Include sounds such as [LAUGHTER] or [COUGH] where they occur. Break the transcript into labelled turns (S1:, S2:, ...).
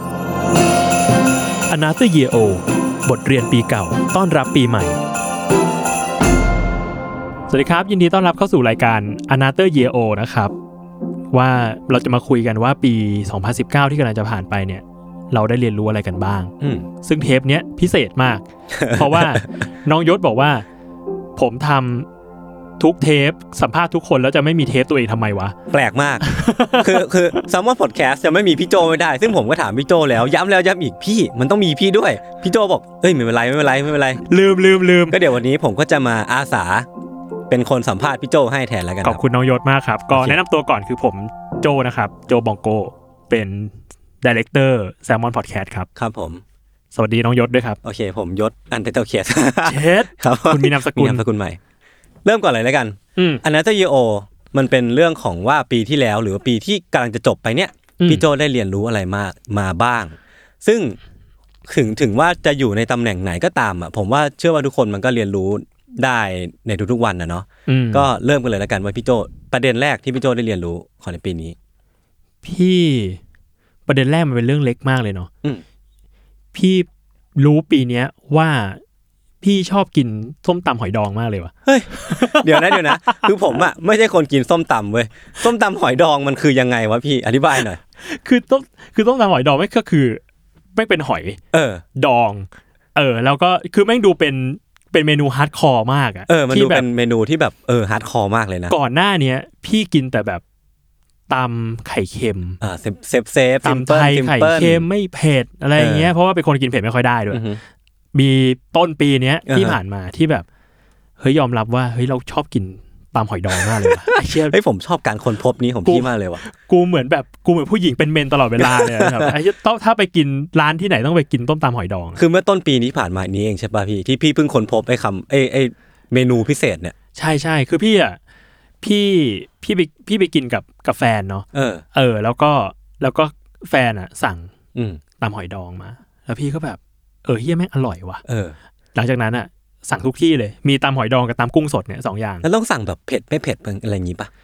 S1: อนาเตอร์เยโอบทเรียนปีเก่า ต้อนรับปีใหม่ สวัสดีครับ ยินดีต้อนรับเข้าสู่รายการ a n a t h e r Year O นะครับ ว่าเราจะมาคุยกันว่าปี 2019 ที่กำลังจะผ่านไปเนี่ย เราได้เรียนรู้อะไรกันบ้าง
S2: อืม
S1: ซึ่งเทปเนี้ยพิเศษมาก เพราะว่าน้องยศบอกว่า ผมทำทุกเทปสัมภาษณ์ทุกคนแล้วจะไม่มีเทปตัวเองทำไมวะ
S2: แปลกมาก คือคือซัมมอนพอดแคสต์จะไม่มีพี่โจไม่ได้ ซึ่งผมก็ถามพี่โจแล้วย้ำแล้วย้ำอีกพี่มันต้องมีพี่ด้วย พี่โจบอกเอ้ยไม่เป็นไรไม่เป็นไรไม่เป็นไร
S1: ลืมลืมลืม
S2: ก็เดี๋ยววันนี้ผมก็จะมาอาสา เป็นคนสัมภาษณ์พี่โจให้แทนแล้วกัน
S1: ข
S2: ค
S1: อบ
S2: รับ
S1: คุณน้องยศมากครับ ก็
S2: โอเค
S1: แนะนำตัวก่อนคือผมโจนะครับ โจบองโก เป็นดีเลกเตอร์แซลมอนพอดแคสต์ครับ
S2: ครับผม
S1: สวัสดีน้องยศด้วยครับ
S2: โอเค ผมยศอันเตอร์เคส [LAUGHS]
S1: เช็ด
S2: ครับ
S1: คุณมีนามสกุล
S2: นามสกุลใหม่ เริ่มก่อนเลยแล้วกัน
S1: อืม
S2: อันนั้นจะยโอมันเป็นเรื่องของว่าปีที่แล้ว หรือว่าปีที่กำลังจะจบไปเนี่ย
S1: อืม
S2: พี่โจได้เรียนรู้อะไรมากมาบ้าง ซึ่งถึงถึงว่าจะอยู่ในตำแหน่งไหนก็ตามอ่ะผมว่าเชื่อว่าทุกคนมันก็เรียนรู้ได้ในทุกๆวันนะเนาะ
S1: อืม
S2: ก็เริ่มกันเลยแล้วกันว่าพี่โจประเด็นแรกที่พี่โจได้เรียนรู้ของในปีนี้
S1: พี่ประเด็นแรกมันเป็นเรื่องเล็กมากเลยเนาะ
S2: อืม
S1: พี่รู้ปีเนี้ยว่าพี่ชอบกินส้มตำหอยดองมาก
S2: [LAUGHS]
S1: เลยว่ะ
S2: เดี๋ยวนะเดี๋ยว
S1: [LAUGHS]
S2: นะคือผมอ่ะไม่ใช่คนกินส้มตำเว้ยส้มตำหอยดองมันคือยังไงวะพี่อธิบายหน่อย
S1: คือต้มคือส้มตำหอยดองไม่งก็คือไม่งเป็นหอย
S2: เออ
S1: ดอง เออ แล้วก็คือแม่งดูเป็นเป็นเมนูฮาร์ดคอร์มากอะ
S2: เออ มัน
S1: ที่
S2: ดู
S1: แบบ
S2: เป็นเมนูที่แบบเออฮาร์ดคอร์มากเลยนะ
S1: [LAUGHS] ก่อนหน้าเนี้ยพี่กินแต่แบบตำไข่เค็ม
S2: อ่าเซฟเซฟเซฟ
S1: ตำไทยไข่เค็มไม่เผ็ดอะไรอย่างเงี้ยเพราะว่าเป็นคนกินเผ็ดไม่ค่อยได้ด้วย มีต้นปีเนี้ย
S2: อ่าฮะ
S1: ที่ผ่านมาที่แบบเฮ้ยยอมรับว่าเฮ้ยเราชอบกินตำหอยดองมากเลยว่ะ ไอ้เชี่ย
S2: [LAUGHS] เฮ้ยผมชอบการค้นพบนี้ของพี่มากเลยว่ะ
S1: กูเหมือนแบบกูเหมือนผู้หญิงเป็นเมนตลอดเวลาเลยนะครับ [LAUGHS] ไอ้เชี่ยต้องถ้าไปกินร้านที่ไหนต้องไปกินต้มตำหอยดอง
S2: คือเมื่อต้นปีนี้ผ่านมานี้เองใช่ป่ะพี่ ที่พี่เพิ่งค้นพบไอ้คำไอ้ไอ้เมนูพิเศษเนี่ย
S1: ใช่ใช่คือพี่อ่ะพี่พี่ไปพี่ไปกินกับกับแฟนเนาะ
S2: เออ
S1: เออ แล้วก็แล้วก็แฟนอ่ะ สั่ง
S2: อืม
S1: ตามหอยดองมา แล้วพี่ก็แบบ เออเฮียแม่งอร่อยว่ะ
S2: เออ
S1: หลังจากนั้นอะสั่งทุกที่เลย มีตามหอยดองกับตามกุ้งสดเนี่ยสองอย่าง
S2: แล้วต้องสั่งแบบเผ็ดไม่เผ็ดอะไรอย่างงี้ป่ะ